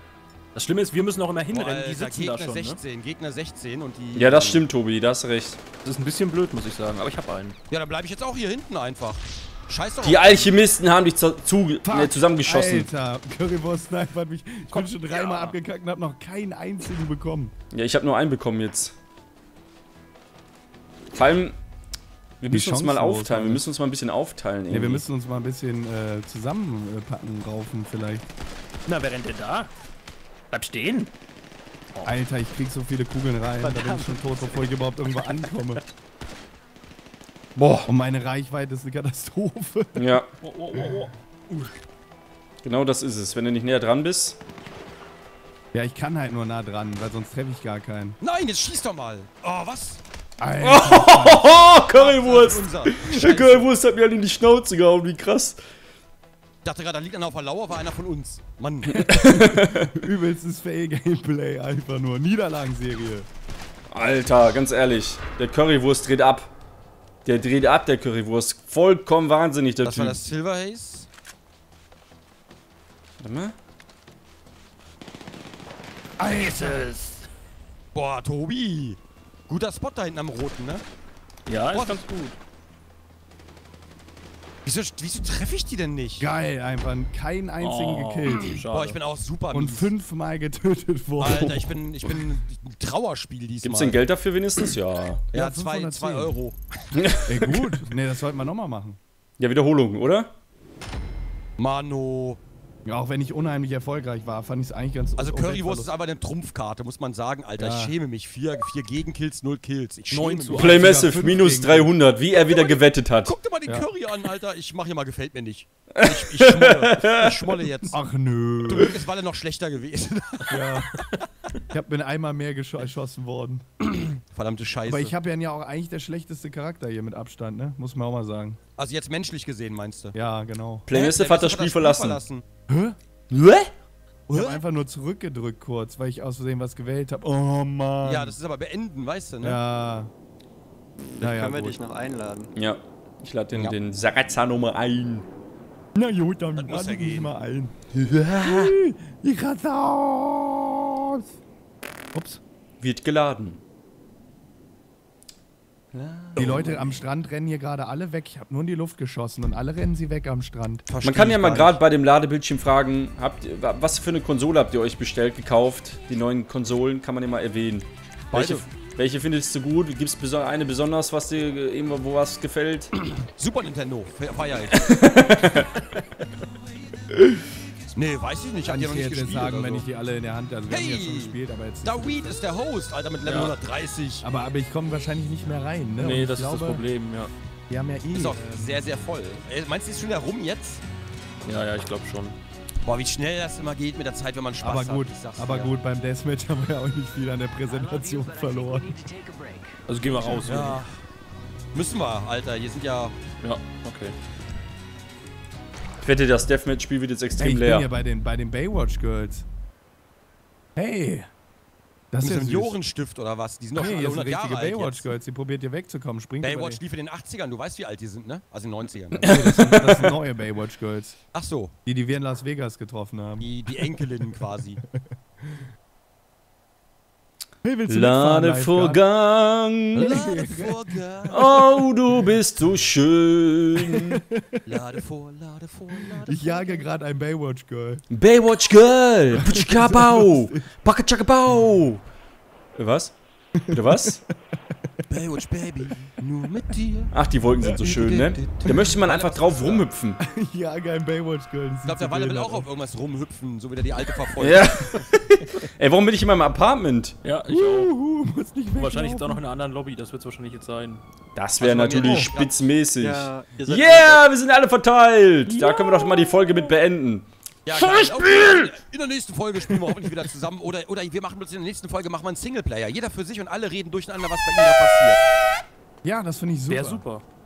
Das Schlimme ist, wir müssen auch immer Boah, hinrennen. die Alter, sitzen Gegner da schon, ne? 16, Gegner 16 und die. Ja, das stimmt, Tobi, da hast recht. Das ist ein bisschen blöd, muss ich sagen. Aber ich hab einen. Ja, dann bleibe ich jetzt auch hier hinten einfach. Scheiß doch Die Alchemisten haben dich zu, zu, ne, zusammengeschossen. Alter, Currywurst Sniper hat mich. Ich bin schon dreimal ja. abgekackt und hab noch keinen einzigen bekommen. Ja, ich habe nur einen bekommen jetzt. Vor allem, wir Die müssen uns mal aufteilen. Wir müssen uns mal ein bisschen aufteilen. Ne, wir irgendwie. müssen uns mal ein bisschen äh, zusammenpacken, raufen vielleicht. Na, wer rennt denn da? Bleib stehen. Alter, ich krieg so viele Kugeln rein, da bin ich schon tot, bevor ich überhaupt irgendwo ankomme. Boah. Und meine Reichweite ist eine Katastrophe. Ja, Oh, oh, oh, oh. genau das ist es. Wenn du nicht näher dran bist. Ja, ich kann halt nur nah dran, weil sonst treffe ich gar keinen. Nein, jetzt schieß doch mal. Oh, was? Alter, Oh, Currywurst! Currywurst hat mir halt in die Schnauze gehauen, wie krass. Ich dachte gerade, da liegt einer auf der Lauer, war einer von uns. Mann. übelstes Fail-Gameplay, einfach nur. Niederlagenserie. Alter, ganz ehrlich. Der Currywurst dreht ab. Der dreht ab, der Currywurst. Vollkommen wahnsinnig, der Das Typ. war das Silver Haze. Warte mal. Boah, Tobi. Guter Spot da hinten am Roten, ne? Ja, Boah, ist ganz gut. Wieso, wieso treffe ich die denn nicht? Geil, einfach keinen einzigen Oh, gekillt. schade. Boah, ich bin auch super Und mies. fünfmal getötet worden. Alter, ich bin, ich bin ein Trauerspiel diesmal. Gibt's denn Geld dafür wenigstens? Ja. Ja, Ja, zwei, 510. zwei Euro. Ey, gut. Ne, das sollten wir nochmal machen. Ja, Wiederholung, oder? Mano. Ja, auch wenn ich unheimlich erfolgreich war, fand ich es eigentlich ganz Also Currywurst ist aber eine Trumpfkarte, muss man sagen. Alter, Ja. ich schäme mich. Vier, vier Gegenkills, null Kills. Ich schäme Neun mich. zu Play sogar Massive, fünf minus gegen- 300, wie er wieder gewettet hat. Guck dir mal den Ja. Curry an, Alter. Ich mach hier mal, gefällt mir nicht. Ich, ich schmolle. Ich schmolle jetzt. Ach nö. Es war dann noch schlechter gewesen. ja. Ich hab bin einmal mehr gescho erschossen worden. Verdammte Scheiße. Aber ich habe ja auch eigentlich der schlechteste Charakter hier mit Abstand, ne? Muss man auch mal sagen. also jetzt menschlich gesehen, meinst du? Ja, genau. Play Hä? Massive Der hat das Spiel verlassen. Hä? Hä? Ich hab einfach nur zurückgedrückt kurz, weil ich aus Versehen was gewählt habe. Oh Mann. Ja, das ist aber beenden, weißt du, ne? Ja. Naja, Können wir gut. dich noch einladen? Ja. Ich lade den, Ja. den Sarazza Nummer ein. Na gut, dann lade ja ich mich gehen. mal ein. Ich raste aus. Ups. Wird geladen. Die Leute am Strand rennen hier gerade alle weg. Ich habe nur in die Luft geschossen und alle rennen sie weg am Strand. Versteh Man kann ja mal gerade bei dem Ladebildschirm fragen, habt was für eine Konsole habt ihr euch bestellt, gekauft? Die neuen Konsolen kann man ja mal erwähnen. Welche, welche findest du gut? Gibt es eine besonders, was dir äh, irgendwo was gefällt? Super Nintendo. Fe- Feier ich. nee, weiß ich nicht. Ich noch nicht jetzt gespielt. sagen, oder wenn so. ich die alle in der Hand Also wir haben Hey! jetzt schon gespielt, aber jetzt. Da Weed ist der Host, Alter, mit Level Ja. 130. Aber, aber ich komme wahrscheinlich nicht mehr rein, ne? Und Nee, ich das ist das Problem, ja. Die haben ja eh. Ist auch ähm, sehr, sehr voll. Äh, meinst du, die ist schon wieder rum jetzt? Ja, ja, ich glaube schon. Boah, wie schnell das immer geht mit der Zeit, wenn man Spaß aber hat. gut, ich sag's aber dir. gut, beim Deathmatch haben wir ja auch nicht viel an der Präsentation verloren. Also gehen wir raus. Ja. Müssen wir, Alter. Hier sind ja. Ja, okay. Ich wette, das Deathmatch-Spiel wird jetzt Hey, extrem ich bin leer. hier bei den, bei den Baywatch Girls. Hey, Das ist ja süß. Jorenstift oder was? Die sind doch Nee, schon hier alle ist eine 100 richtige Jahre alt Baywatch jetzt. Girls. Die probiert hier wegzukommen. Springt Baywatch den- lief in den 80ern. Du weißt, wie alt die sind, ne? Also in den 90ern. Das sind, das sind neue Baywatch Girls. Ach so, Die, die wir in Las Vegas getroffen haben. die, die Enkelinnen quasi. Hey, willst du mitfahren, Lifeguard? Ladevorgang. Oh, du bist so schön. Lade vor, lade vor, lade Ich jage gerade ein Baywatch Girl. Baywatch Girl. Putschkabau. Bakachakabau. Was? Bitte was? Baywatch Baby, nur mit dir. Ach, die Wolken sind so schön, ne? Da möchte man einfach drauf rumhüpfen. Ich jage ein Baywatch Girl. Ich glaube, der Walle will auch auf irgendwas rumhüpfen, so wie der die alte verfolgt. Ja. Ey, warum bin ich in meinem Apartment? Ja, ich auch. Uhu, muss nicht Wahrscheinlich jetzt auch noch in einer anderen Lobby, das wird es wahrscheinlich jetzt sein. Das wäre Also natürlich auch. spitzmäßig. Ja, Yeah, wir sind alle verteilt. Da können wir doch mal die Folge mit beenden. Ja. Okay, in der nächsten Folge spielen wir hoffentlich wieder zusammen. Oder, oder wir machen uns in der nächsten Folge machen wir einen Singleplayer. Jeder für sich und alle reden durcheinander, was bei ihnen da passiert. Ja, das finde ich super. Wäre super.